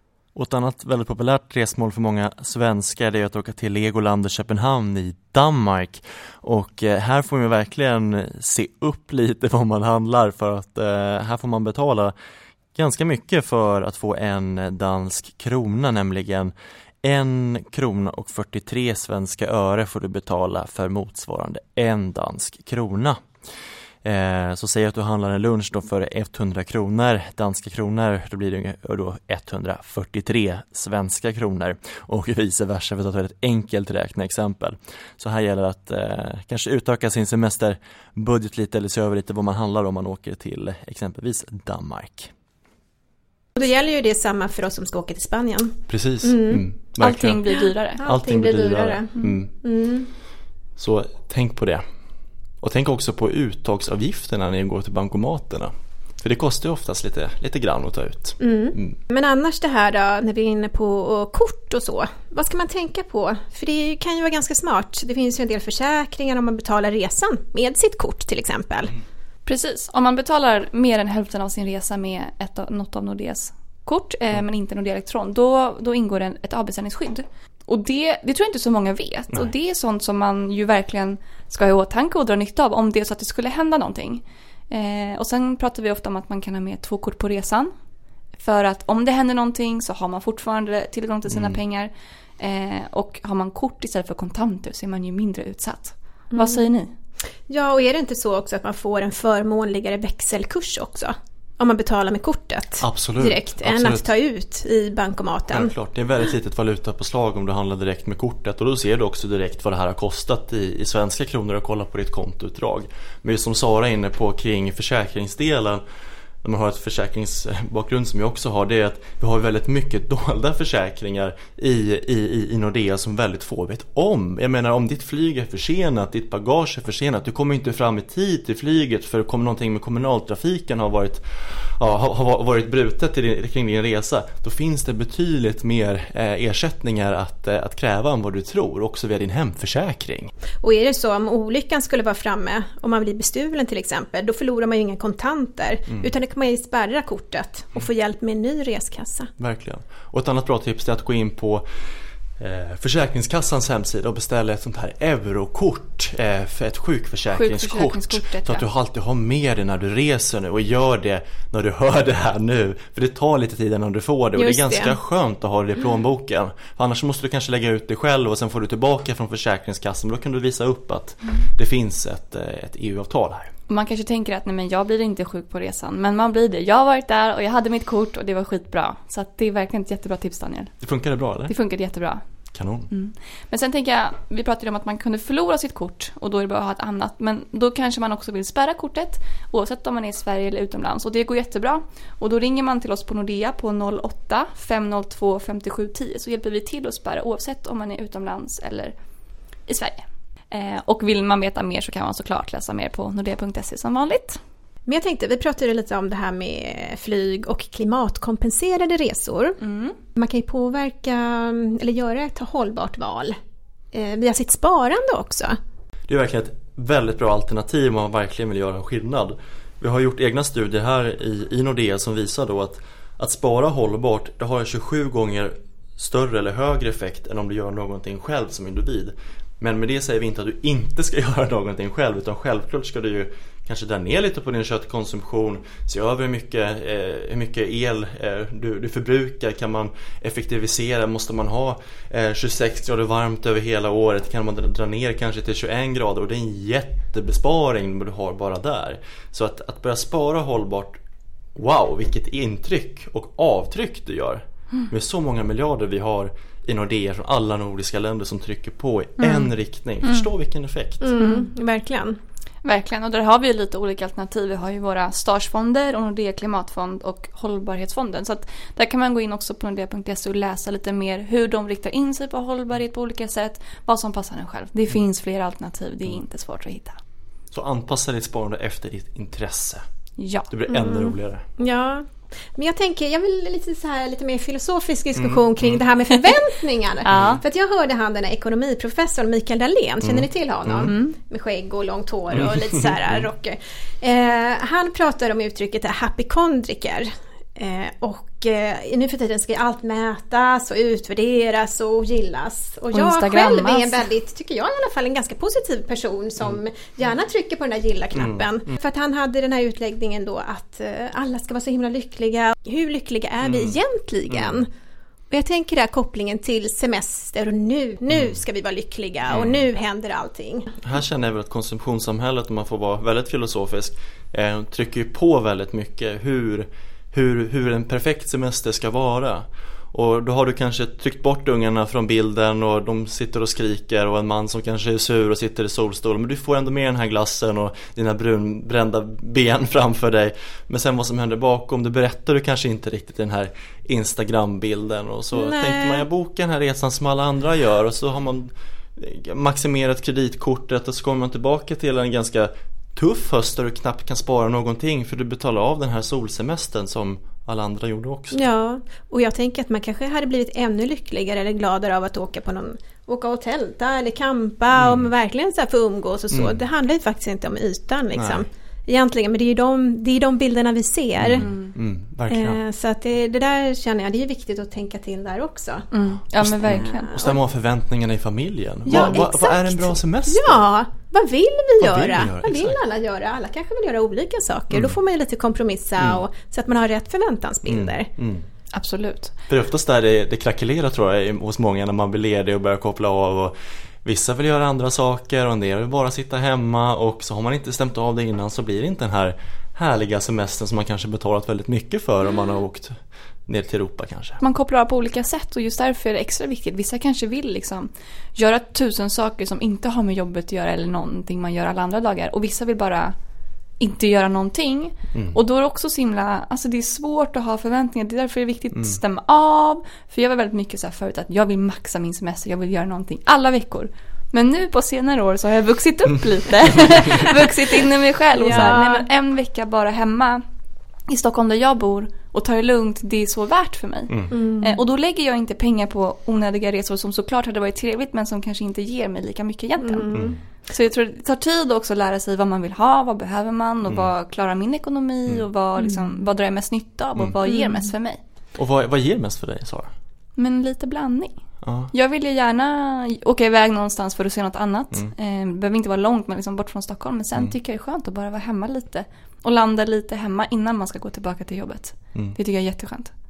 Och ett annat väldigt populärt resmål för många svenskar är att åka till Legoland i Köpenhamn i Danmark. Och eh, här får man verkligen se upp lite vad man handlar för att eh, här får man betala ganska mycket för att få en dansk krona, nämligen en krona och 43 svenska öre får du betala för motsvarande en dansk krona. Eh, så säg att du handlar en lunch då för 100 kronor danska kronor, då blir det då 143 svenska kronor och vice versa för att ta ett enkelt räkneexempel. Så här gäller det att eh, kanske utöka sin semesterbudget lite eller se över lite vad man handlar om man åker till exempelvis Danmark. Och då gäller ju det samma för oss som ska åka till Spanien. Precis. Mm. Mm, Allting blir dyrare. Allting, Allting blir dyrare. dyrare. Mm. mm. Så tänk på det. Och tänk också på uttagsavgifterna när ni går till bankomaterna. För det kostar ju oftast lite, lite grann att ta ut. Mm. Mm. Men annars det här då, när vi är inne på kort och så. Vad ska man tänka på? För det kan ju vara ganska smart. Det finns ju en del försäkringar om man betalar resan med sitt kort till exempel. Mm. Precis, om man betalar mer än hälften av sin resa med ett, något av Nordeas kort eh, mm. men inte Nordea Elektron, då, då ingår det ett avbeställningsskydd. Och det, det tror jag inte så många vet. Nej. Och det är sånt som man ju verkligen ska ha i åtanke och dra nytta av om det är så att det skulle hända någonting. Eh, och sen pratar vi ofta om att man kan ha med två kort på resan. För att om det händer någonting så har man fortfarande tillgång till sina mm. pengar. Eh, och har man kort istället för kontanter så är man ju mindre utsatt. Mm. Vad säger ni? Ja, och är det inte så också att man får en förmånligare växelkurs också? Om man betalar med kortet absolut, direkt absolut. än att ta ut i bankomaten. Självklart, det är väldigt litet valutapåslag om du handlar direkt med kortet och då ser du också direkt vad det här har kostat i, i svenska kronor och kolla på ditt kontoutdrag. Men som Sara är inne på kring försäkringsdelen när man har ett försäkringsbakgrund som jag också har, det är att vi har väldigt mycket dolda försäkringar i, i, i Nordea som väldigt få vet om. Jag menar om ditt flyg är försenat, ditt bagage är försenat, du kommer inte fram i tid till flyget för kommer någonting med kommunaltrafiken har varit, ja, har varit brutet kring din resa, då finns det betydligt mer eh, ersättningar att, eh, att kräva än vad du tror, också via din hemförsäkring. Och är det så om olyckan skulle vara framme, om man blir bestulen till exempel, då förlorar man ju inga kontanter, mm. utan det kan man ju spärra kortet och få hjälp med en ny reskassa. Verkligen. Och ett annat bra tips är att gå in på eh, Försäkringskassans hemsida och beställa ett sånt här eurokort eh, för ett sjukförsäkringskort. Så att du alltid har med det när du reser nu och gör det när du hör det här nu. För det tar lite tid innan du får det och Just det är ganska det. skönt att ha det i plånboken. För annars måste du kanske lägga ut det själv och sen får du tillbaka från Försäkringskassan. Då kan du visa upp att mm. det finns ett, eh, ett EU-avtal här. Man kanske tänker att nej men jag blir inte sjuk på resan. Men man blir det. Jag har varit där och jag hade mitt kort och det var skitbra. Så att det är verkligen ett jättebra tips Daniel. Det funkade bra eller? Det funkade jättebra. Kanon. Mm. Men sen tänker jag, vi pratade om att man kunde förlora sitt kort och då är det bra att ha ett annat. Men då kanske man också vill spärra kortet oavsett om man är i Sverige eller utomlands. Och det går jättebra. Och då ringer man till oss på Nordea på 08 502 5710 så hjälper vi till att spärra oavsett om man är utomlands eller i Sverige. Eh, och vill man veta mer så kan man såklart läsa mer på nordea.se som vanligt. Men jag tänkte, vi pratade lite om det här med flyg och klimatkompenserade resor. Mm. Man kan ju påverka eller göra ett hållbart val eh, via sitt sparande också. Det är verkligen ett väldigt bra alternativ om man verkligen vill göra en skillnad. Vi har gjort egna studier här i, i Nordea som visar då att att spara hållbart det har 27 gånger större eller högre effekt än om du gör någonting själv som individ. Men med det säger vi inte att du inte ska göra någonting själv utan självklart ska du ju kanske dra ner lite på din köttkonsumtion, se över hur mycket, eh, hur mycket el eh, du, du förbrukar, kan man effektivisera, måste man ha eh, 26 grader varmt över hela året, kan man dra ner kanske till 21 grader och det är en jättebesparing du har bara där. Så att, att börja spara hållbart, wow vilket intryck och avtryck du gör. Mm. Med så många miljarder vi har i Nordea från alla nordiska länder som trycker på i mm. en riktning. Förstå mm. vilken effekt. Mm, verkligen. Verkligen, och där har vi lite olika alternativ. Vi har ju våra Starsfonder och Nordea Klimatfond och Hållbarhetsfonden. Så att där kan man gå in också på nordea.se och läsa lite mer hur de riktar in sig på hållbarhet på olika sätt. Vad som passar en själv. Det Mm. finns flera alternativ, det är inte svårt att hitta. Så anpassa ditt sparande efter ditt intresse. Ja. Det blir ännu roligare. Ja. Men jag tänker, jag vill lite så här lite mer filosofisk diskussion kring det här med förväntningar. Ja. För att jag hörde han den här ekonomiprofessorn Mikael Dahlén, känner ni till honom? Med skägg och långt hår och lite så här rocker. Eh, han pratar om uttrycket hypokondriker. Eh, och eh, nu för tiden ska allt mätas och utvärderas och gillas. Och, Och jag själv är en väldigt, tycker jag i alla fall, en ganska positiv person som gärna trycker på den där gilla-knappen. För att han hade den här utläggningen då att eh, alla ska vara så himla lyckliga. Hur lyckliga är vi egentligen? Och jag tänker där kopplingen till semester och nu, nu ska vi vara lyckliga och nu händer allting. Här känner jag väl att konsumtionssamhället, om man får vara väldigt filosofisk, trycker ju på väldigt mycket hur, hur, hur en perfekt semester ska vara. Och då har du kanske tryckt bort ungarna från bilden och de sitter och skriker och en man som kanske är sur och sitter i solstol. Men du får ändå med den här glassen och dina brunbrända ben framför dig. Men sen vad som händer bakom, det berättar du kanske inte riktigt i den här Instagram-bilden. Och så Nej. tänkte man, jag bokar den här resan som alla andra gör och så har man maximerat kreditkortet och så kommer man tillbaka till en ganska tuff höst där du knappt kan spara någonting för du betalar av den här solsemestern som alla andra gjorde också. Ja, och jag tänker att man kanske hade blivit ännu lyckligare eller gladare av att åka på någon åka och tälta eller campa och verkligen så här få umgås och så. Det handlar ju faktiskt inte om ytan liksom. Nej. Egentligen, men det är ju de, det är de bilderna vi ser. Mm, verkligen. Eh, så att det, det där känner jag, det är viktigt att tänka till där också. Mm. Ja men verkligen. Och stämma av förväntningarna i familjen. Ja, vad, vad, vad är en exakt. bra semester? Ja, vad vill vi Vad vill göra? vi göra? Vad vill Exakt. alla göra? Alla kanske vill göra olika saker. Då får man ju lite kompromissa och, så att man har rätt förväntansbilder. Mm. Absolut. För det är oftast där det, det krackelerar tror jag hos många när man blir ledig och börjar koppla av och Vissa vill göra andra saker och en del vill bara sitta hemma och så har man inte stämt av det innan så blir det inte den här härliga semestern som man kanske betalat väldigt mycket för om man har åkt ner till Europa kanske. Man kopplar av på olika sätt och just därför är det extra viktigt. Vissa kanske vill liksom göra tusen saker som inte har med jobbet att göra eller någonting man gör alla andra dagar. Och vissa vill bara inte göra någonting. Och då är det också så himla, alltså det är svårt att ha förväntningar. Det är därför det är viktigt att stämma av. För jag var väldigt mycket så här förut att jag vill maxa min semester, jag vill göra någonting alla veckor. Men nu på senare år så har jag vuxit upp lite. vuxit in i mig själv. Och så här, Ja. nej men en vecka bara hemma i Stockholm där jag bor och ta det lugnt, det är så värt för mig. Eh, och då lägger jag inte pengar på onödiga resor som såklart hade varit trevligt men som kanske inte ger mig lika mycket egentligen. Så jag tror det tar tid också att lära sig vad man vill ha, vad behöver man och vad klarar min ekonomi och vad, liksom, vad drar jag mest nytta av och vad ger mest för mig. Och vad, vad ger mest för dig Sara? Men lite blandning. Ja. Jag vill ju gärna åka iväg någonstans för att se något annat. Eh, det behöver inte vara långt men liksom bort från Stockholm. Men sen tycker jag det är skönt att bara vara hemma lite. Och landa lite hemma innan man ska gå tillbaka till jobbet. Det tycker jag är jätteskönt.